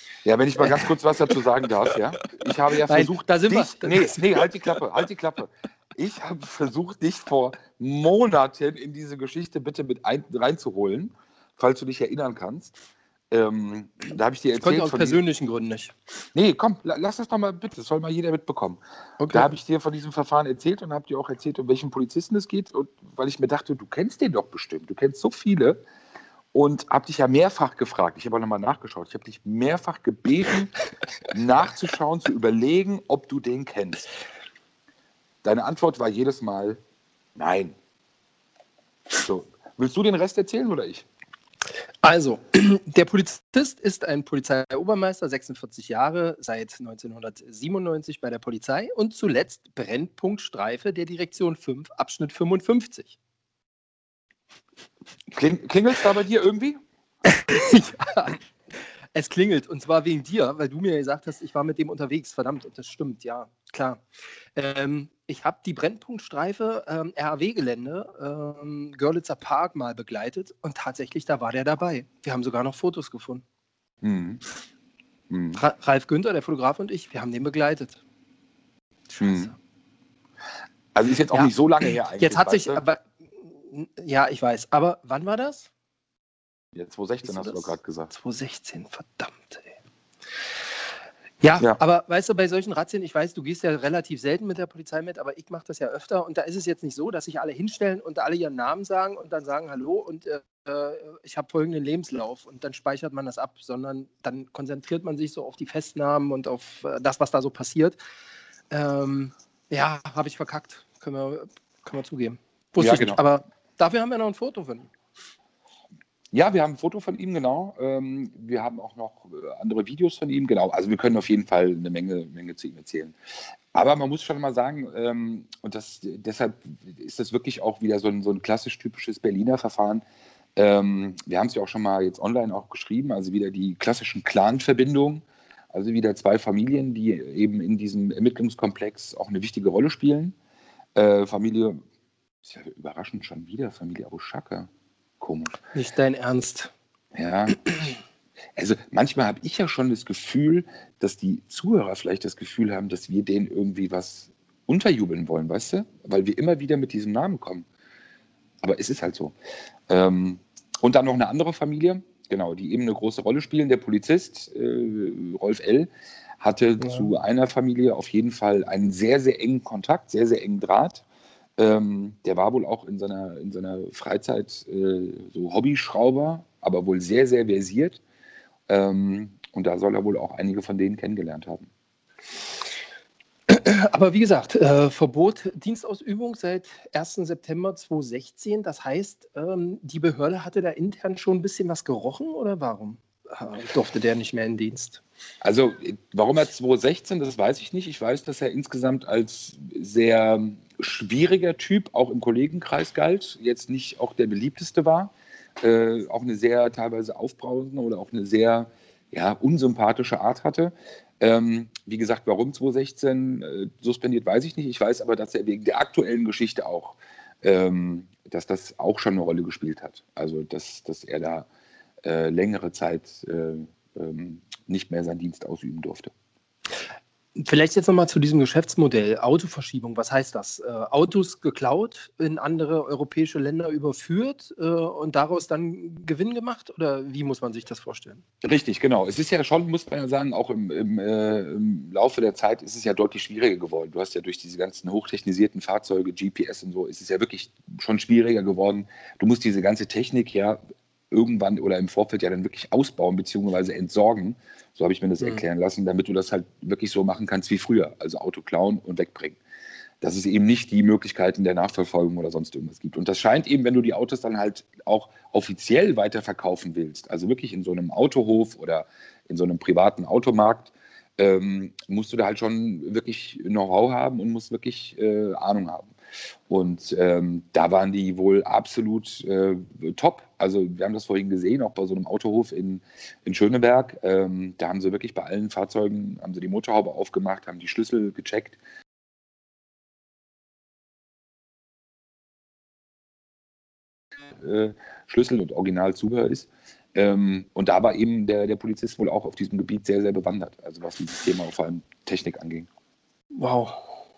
Ja, wenn ich mal ganz kurz was dazu sagen darf, ja. Ich habe ja Nein, versucht, da sind wir. dich, nee, nee, halt die Klappe, halt die Klappe. Ich habe versucht, dich vor Monaten in diese Geschichte bitte mit ein, reinzuholen, falls du dich erinnern kannst. Ähm, da habe ich dir Ich konnte erzählt aus von persönlichen Gründen nicht. Nee, komm, la- lass das doch mal bitte, das soll mal jeder mitbekommen. Okay. Da habe ich dir von diesem Verfahren erzählt und habe dir auch erzählt, um welchen Polizisten es geht. Und weil ich mir dachte, du kennst den doch bestimmt, du kennst so viele. Und habe dich ja mehrfach gefragt, ich habe auch nochmal nachgeschaut, ich habe dich mehrfach gebeten, nachzuschauen, zu überlegen, ob du den kennst. Deine Antwort war jedes Mal nein. So, willst du den Rest erzählen oder ich? Also, der Polizist ist ein Polizeiobermeister, 46 Jahre, seit 1997 bei der Polizei und zuletzt Brennpunktstreife der Direktion 5, Abschnitt 55. Kling, Klingelt es da bei dir irgendwie? ja, es klingelt und zwar wegen dir, weil du mir gesagt hast, ich war mit dem unterwegs. Verdammt, und das stimmt, ja, klar. Ähm, ich habe die Brennpunktstreife ähm, RAW-Gelände, ähm, Görlitzer Park mal begleitet und tatsächlich, da war der dabei. Wir haben sogar noch Fotos gefunden. Hm. Hm. Ra Ralf Günther, der Fotograf und ich, wir haben den begleitet. Scheiße. Hm. Also ist jetzt auch Ja. nicht so lange her eigentlich. Jetzt hat sich, aber, ja, ich weiß, aber wann war das? Ja, 2016 Weißt du hast du doch gerade gesagt. 2016, verdammt, ey. Ja, ja, aber weißt du, bei solchen Razzien, ich weiß, du gehst ja relativ selten mit der Polizei mit, aber ich mache das ja öfter und da ist es jetzt nicht so, dass sich alle hinstellen und alle ihren Namen sagen und dann sagen Hallo und äh, ich habe folgenden Lebenslauf und dann speichert man das ab, sondern dann konzentriert man sich so auf die Festnahmen und auf äh, das, was da so passiert. Ähm, ja, habe ich verkackt, können wir, können wir zugeben. Wusste ja, genau. Nicht, aber dafür haben wir noch ein Foto von ihm. Ja, wir haben ein Foto von ihm, genau. Ähm, wir haben auch noch äh, andere Videos von ihm, genau. Also wir können auf jeden Fall eine Menge, Menge zu ihm erzählen. Aber man muss schon mal sagen, ähm, und das, deshalb ist das wirklich auch wieder so ein, so ein klassisch typisches Berliner Verfahren. Ähm, wir haben es ja auch schon mal jetzt online auch geschrieben, also wieder die klassischen Clan-Verbindungen. Also wieder zwei Familien, die eben in diesem Ermittlungskomplex auch eine wichtige Rolle spielen. Äh, Familie, ist ja überraschend schon wieder, Familie Abushaka. Komisch. Nicht dein Ernst. Ja. Also manchmal habe ich ja schon das Gefühl, dass die Zuhörer vielleicht das Gefühl haben, dass wir denen irgendwie was unterjubeln wollen, weißt du? Weil wir immer wieder mit diesem Namen kommen. Aber es ist halt so. Ähm, und dann noch eine andere Familie, genau, die eben eine große Rolle spielen. Der Polizist, äh, Rolf L., hatte ja. zu einer Familie auf jeden Fall einen sehr, sehr engen Kontakt, sehr, sehr engen Draht. Ähm, der war wohl auch in seiner, in seiner Freizeit äh, so Hobbyschrauber, aber wohl sehr, sehr versiert. Ähm, und da soll er wohl auch einige von denen kennengelernt haben. Aber wie gesagt, äh, Verbot Dienstausübung seit 1. September 2016. Das heißt, ähm, die Behörde hatte da intern schon ein bisschen was gerochen oder warum äh, durfte der nicht mehr in Dienst? Also, warum er 2016, das weiß ich nicht. Ich weiß, dass er insgesamt als sehr schwieriger Typ auch im Kollegenkreis galt, jetzt nicht auch der beliebteste war, äh, auch eine sehr teilweise aufbrausende oder auch eine sehr ja, unsympathische Art hatte. Ähm, wie gesagt, warum 2016 äh, suspendiert, weiß ich nicht. Ich weiß aber, dass er wegen der aktuellen Geschichte auch, ähm, dass das auch schon eine Rolle gespielt hat. Also, dass, dass er da äh, längere Zeit äh, ähm, nicht mehr seinen Dienst ausüben durfte. Vielleicht jetzt nochmal zu diesem Geschäftsmodell, Autoverschiebung. Was heißt das? Äh, Autos geklaut, in andere europäische Länder überführt äh, und daraus dann Gewinn gemacht? Oder wie muss man sich das vorstellen? Richtig, genau. Es ist ja schon, muss man ja sagen, auch im, im, äh, im Laufe der Zeit ist es ja deutlich schwieriger geworden. Du hast ja durch diese ganzen hochtechnisierten Fahrzeuge, GPS und so, ist es ja wirklich schon schwieriger geworden. Du musst diese ganze Technik ja irgendwann oder im Vorfeld ja dann wirklich ausbauen bzw. entsorgen. So habe ich mir das mhm. erklären lassen, damit du das halt wirklich so machen kannst wie früher. Also Auto klauen und wegbringen. Dass es eben nicht die Möglichkeiten der Nachverfolgung oder sonst irgendwas gibt. Und das scheint eben, wenn du die Autos dann halt auch offiziell weiterverkaufen willst, also wirklich in so einem Autohof oder in so einem privaten Automarkt, ähm, musst du da halt schon wirklich Know-how haben und musst wirklich äh, Ahnung haben. Und ähm, da waren die wohl absolut äh, top. Also wir haben das vorhin gesehen, auch bei so einem Autohof in, in Schöneberg. Ähm, da haben sie wirklich bei allen Fahrzeugen, haben sie die Motorhaube aufgemacht, haben die Schlüssel gecheckt. Äh, Schlüssel und Originalzubehör ist. Ähm, und da war eben der, der Polizist wohl auch auf diesem Gebiet sehr, sehr bewandert, also was dieses Thema vor allem Technik anging. Wow,